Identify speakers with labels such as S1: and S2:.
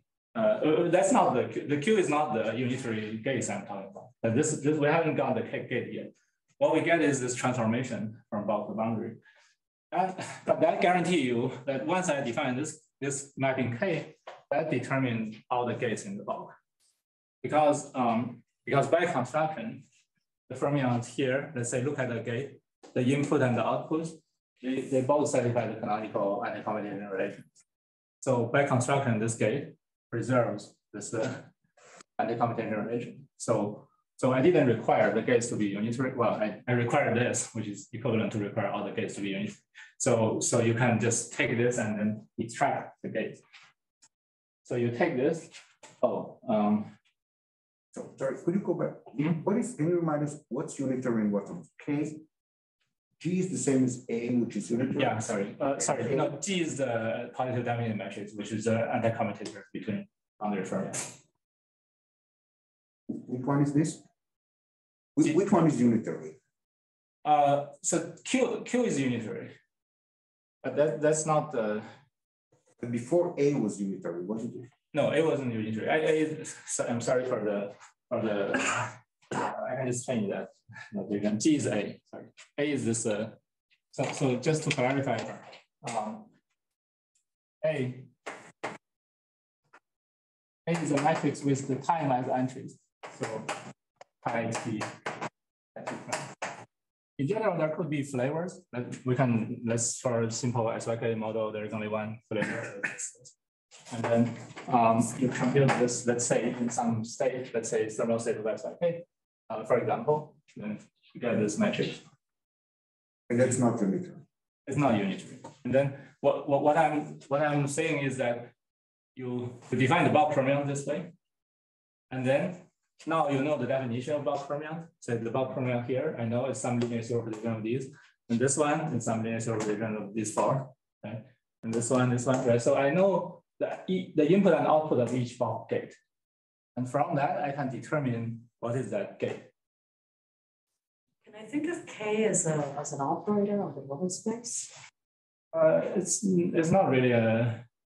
S1: uh, uh, that's not the, the Q is not the unitary gates I'm talking about. But this, this we haven't got the K gate yet. What we get is this transformation from bulk to boundary. And, but that guarantee you that once I define this, this mapping K, that determines all the gates in the bulk. Because, um, because by construction, the fermions here, let's say, look at the gate, the input and the output, they, they both satisfy the canonical anti-commutative relation. So by construction, this gate preserves this uh, anti-commutative relation. So, so I didn't require the gates to be unitary. Well, I, I require this, which is equivalent to require all the gates to be unitary. So, so you can just take this and then extract the gate. So you take this. Oh, um,
S2: so sorry, could you go back? Mm -hmm. What is, can you remind us what's unitary and what's K G is the same as A, which is unitary.
S1: Yeah, sorry. Uh, sorry, no, G is the positive dimension matrix, which is the anti-commutator between boundary fermions.
S2: Which one is this? Which, which one is unitary?
S1: Uh, so Q Q is unitary, but that that's not the.
S2: But before A was unitary, wasn't it?
S1: No, it wasn't unitary. I, I I'm sorry for the for the. I can just change that. G is A. Sorry, A is this. Uh, so so just to clarify, um, A A is a matrix with the time as entries. So pi t. In general, there could be flavors. We can let's for a simple SYK model. There's only one flavor. And then um, you compute this, let's say in some state, let's say thermal state of SYK, uh, for example, then you get this matrix.
S2: And that's not unitary.
S1: It's not unitary. And then what, what, what I'm what I'm saying is that you, you define the bulk fermion this way. And then now you know the definition of bulk fermion. So the bulk fermion here, I know it's some linear superposition of these. And this one is some linear superposition of these four. Right? And this one, this one, right? So I know the, the input and output of each bulk gate. And from that, I can determine what is that gate?
S3: Can I think of K as a as an operator of the Hilbert space?
S1: Uh, it's it's not really a